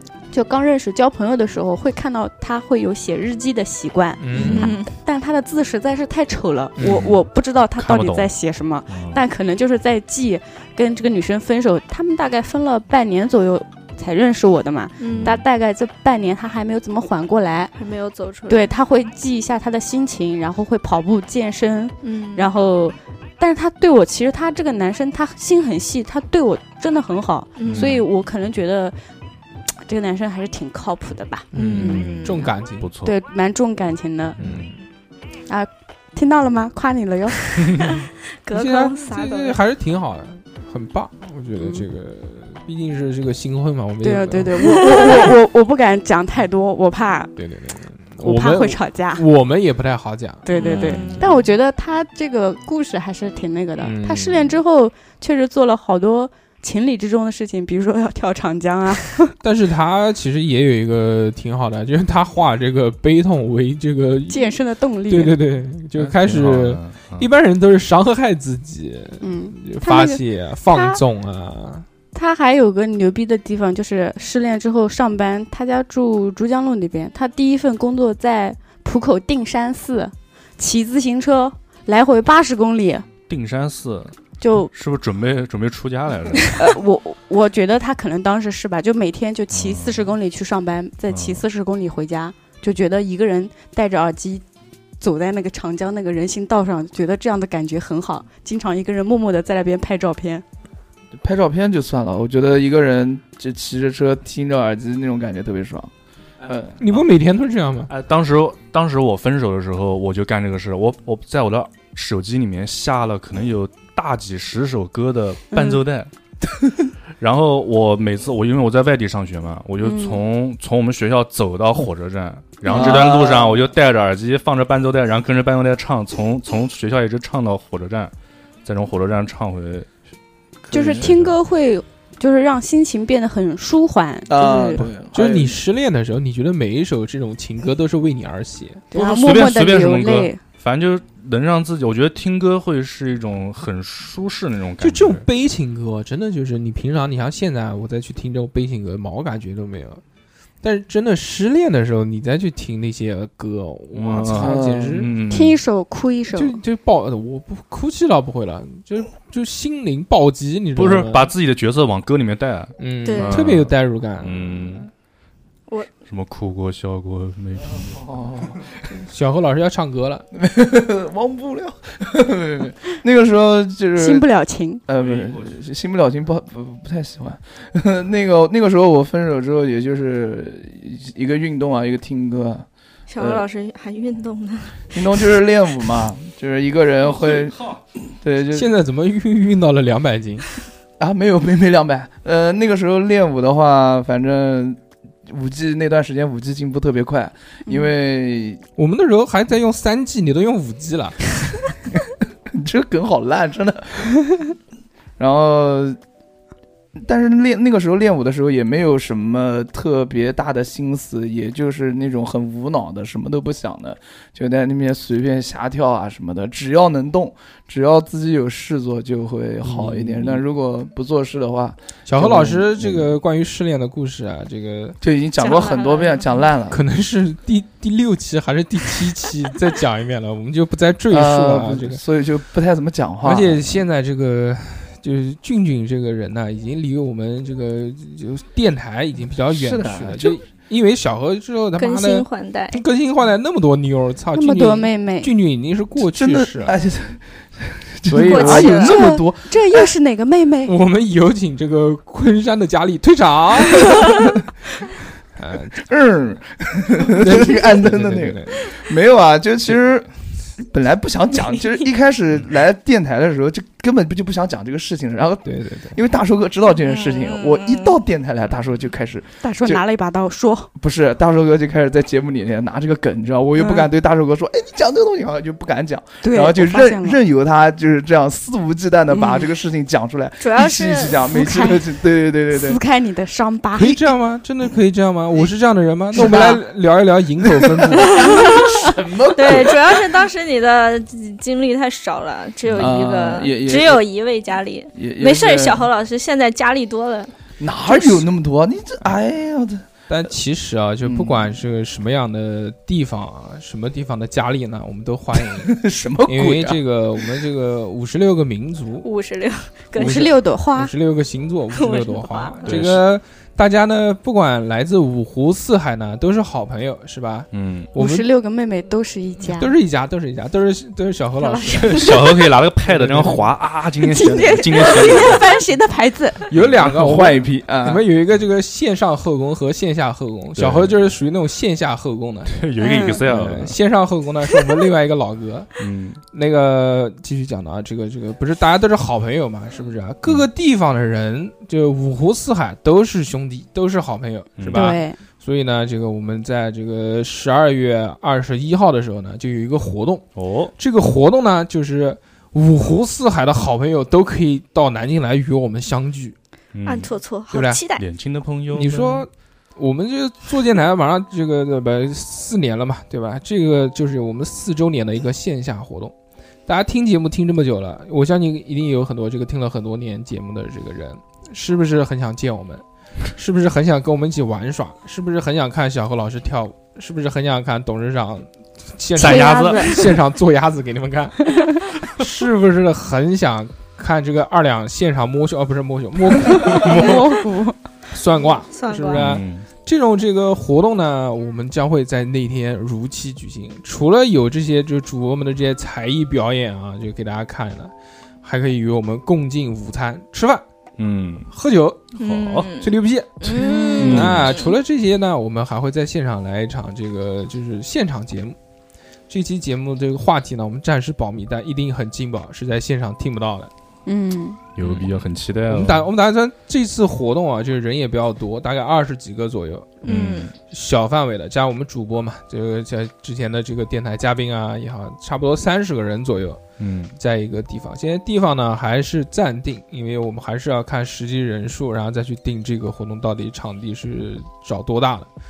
就刚认识交朋友的时候，会看到他会有写日记的习惯，嗯，嗯，但他的字实在是太丑了，我嗯我不知道他看到不底懂在写什么。嗯但可能就是在记跟这个女生分手，他们大概分了半年左右才认识我的嘛。嗯，大大概这半年他还没有怎么缓过来，还没有走出来，，对他会记一下他的心情，然后会跑步健身，嗯，然后，但是他对我其实他这个男生他心很细，他对我真的很好，嗯所以我可能觉得这个男生还是挺靠谱的吧，嗯嗯重感情不，错，对，蛮重感情的，嗯，听到了吗？夸你了哟，隔现在空撒这狗这粮，还是挺好的，很棒，我觉得这个毕竟是这个新婚嘛，我们也嗯对啊有对对，我我我我我不敢讲太多，我怕对对对，我怕们会吵架。我们也不太好讲，对对对，嗯但我觉得他这个故事还是挺那个的。嗯他失恋之后，确实做了好多情理之中的事情，比如说要跳长 江啊。但是他其实也有一个挺好的，就是他化这个悲痛为这个健身的动力。嗯对对对，就开挺好始。的嗯一般人都是伤害自己，嗯，就他发那个泄啊、放纵啊，他还有个牛逼的地方，就是失恋之后上班，他家住珠江路那边，他第一份工作在浦口定山寺，骑自行车来回八十公里。定山寺就是不是准备准备出家来着？呃，我我觉得他可能当时是吧，就每天就骑嗯四十公里去上班，再骑嗯四十公里回家，就觉得一个人戴着耳机走在那个长江那个人行道上，觉得这样的感觉很好。经常一个人默默的在那边拍照片， 拍照片就算了，我觉得一个人就骑着车听着耳机那种感觉特别爽。嗯，你不每天都这样吗？哎，当时当时我分手的时候，我就干这个事。我我在我的手机里面下了可能有大几十首歌的嗯伴奏 带，然后我每次我因为我在外地上学嘛，我嗯就从、从我们学校走到火车站，然后这段路上我就戴着耳机放着伴奏带，然后跟着伴奏带唱，从从学校一直唱到火车站，再从火车站唱回。就是听歌会，就是让心情变得很舒缓，啊，就是对，就是你哎失恋的时候，你觉得每一首这种情歌都是为你而写，然后不是随默便默的随便什流么歌泪。反正就是能让自己，我觉得听歌会是一种很舒适的那种感觉。就这种悲情歌，真的就是你平常你像现在我再去听这种悲情歌，毛感觉都没有。但是真的失恋的时候，你再去听那些歌，我操，嗯简直嗯，听一首哭一首，就就爆，我不哭泣倒不会了，就就心灵暴击，你知道不吗？是把自己的角色往歌里面带，啊嗯，对特别有代入感。嗯，我什么哭过笑过没？哦，小何老师要唱歌了，忘不了。 那个时候就是新不了情。呃，不是，新不了情不不不太喜欢。 那个那个时候我分手之后，也就是一个运动啊，一个听歌啊，小何老师还运动呢，运动就是练舞嘛， 就是一个人会，对，就现在怎么运运到了两百 斤？啊没有没没两百。呃，那个时候练舞的话，反正舞技那段时间舞技进步特别快，因为我们那时候还在用三 G，你都用五 G 了。这个梗好烂，真的。 然后，但是练那个时候练舞的时候也没有什么特别大的心思，也就是那种很无脑的，什么都不想的，就在那边随便瞎跳啊什么的。只要能动，只要自己有事做就会好一点。嗯但如果不做事的话，小何老师这嗯个关于失恋的故事啊，这个就已经讲过很多遍，讲讲烂 了。可能是第第六期还是第七期再讲一遍了，我们就不再赘述了呃啊。不这个，所以就不太怎么讲话。而且现在这个。就是俊俊这个人呢、已经离我们这个就电台已经比较远是去的了，就就因为小何之后他更妈新的换代。更新换来那么多妞儿，啊操，那么俊俊多妹妹，俊俊已经是过去真的式，啊了，哎， 所以啊过哪气有了那么多？这又是哪个妹妹？嗯我们有请这个昆山的佳丽退场。 啊，嗯， 对这个按灯的那个对对对对对没有啊，就其实本来不想讲，就是一开始来电台的时候就根本不就不想讲这个事情，然后。对对对，因为大叔哥知道这件事情，嗯我一到电台来，大叔就开始大叔就拿了一把刀说不是大叔哥就开始在节目里面拿这个梗，你知道，我又不敢对大叔哥说，哎，你讲这个东西好像就不敢讲，：“对，然后就我发现任了任由他就是这样肆无忌惮的把这个事情讲出来，主嗯要一期是一期讲，撕每期开都是对对对对对 撕，开你的伤疤可，以这样吗？真的可以这样吗？我是这样的人吗？是那我们来聊一聊营口分布。什么鬼对，主要是当时你的经历太少了，只有一个啊，也也只有一位佳丽。也也没事儿，是小侯老师现在佳丽多了，哪有那么多？你这哎呀，我的但其实啊，就不管是什么样的地方啊，什么地方的佳丽呢，我们都欢迎， 什么因为鬼啊？这个我们这个五十六个民族，五十六个五五十十六六朵五花，十六个星座，五十六朵五花十朵花，这个。大家呢，不管来自五湖四海呢，都是好朋友，是吧？嗯，我五们十六个妹妹都是一家。都 是一家，都是一家，都是都是小何老师。小何可以拿那个 pad 这 样划啊，今天写天今天写今天翻谁的牌子？有两个，我换们一批啊！我们有一个这个线上后宫和线下后宫。小何就是属于那种线下后宫的， 有一个 Excel，呃线上后宫呢是我们另外一个老哥。嗯，那个继续讲的啊，这个这个不是大家都是好朋友嘛，是不是啊？各个地方的人，就五湖四海都是兄弟，都是好朋友，是吧？对，所以呢，这个我们在这个十二月二十一号的时候呢，就有一个活动。哦，这个活动呢，就是五湖四海的好朋友都可以到南京来与我们相聚。嗯暗搓搓，对好不对期待。年轻的朋友们，你说，我们这个做电台马上这个呃不四年了嘛，对吧？这个就是我们四周年的一个线下活动。大家听节目听这么久了，我相信一定有很多这个听了很多年节目的这个人，是不是很想见我们？是不是很想跟我们一起玩耍？是不是很想看小何老师跳舞？是不是很想看董事长现场散鸭鸭子，现场做鸭子给你们看，是不是很想看这个二两现场摸胸？哦，不是摸胸，摸骨蘑菇，算卦，算卦是不是啊、嗯这种这个活动呢，我们将会在那天如期举行。除了有这些就是主播们的这些才艺表演啊，就给大家看了，还可以与我们共进午餐、吃饭、嗯，喝酒，嗯好吹牛逼。嗯那除了这些呢，我们还会在现场来一场这个就是现场节目。这期节目这个话题呢，我们暂时保密，但一定很劲爆，是在现场听不到的。嗯，有必要很期待哦。我们打我们打算这次活动啊，就是人也比较多，大概二十几个左右，嗯，小范围的，加我们主播嘛，这个加之前的这个电台嘉宾啊也好，差不多三十个人左右，嗯在一个地方。现在地方呢还是暂定，因为我们还是要看实际人数，然后再去定这个活动到底场地是找多大的。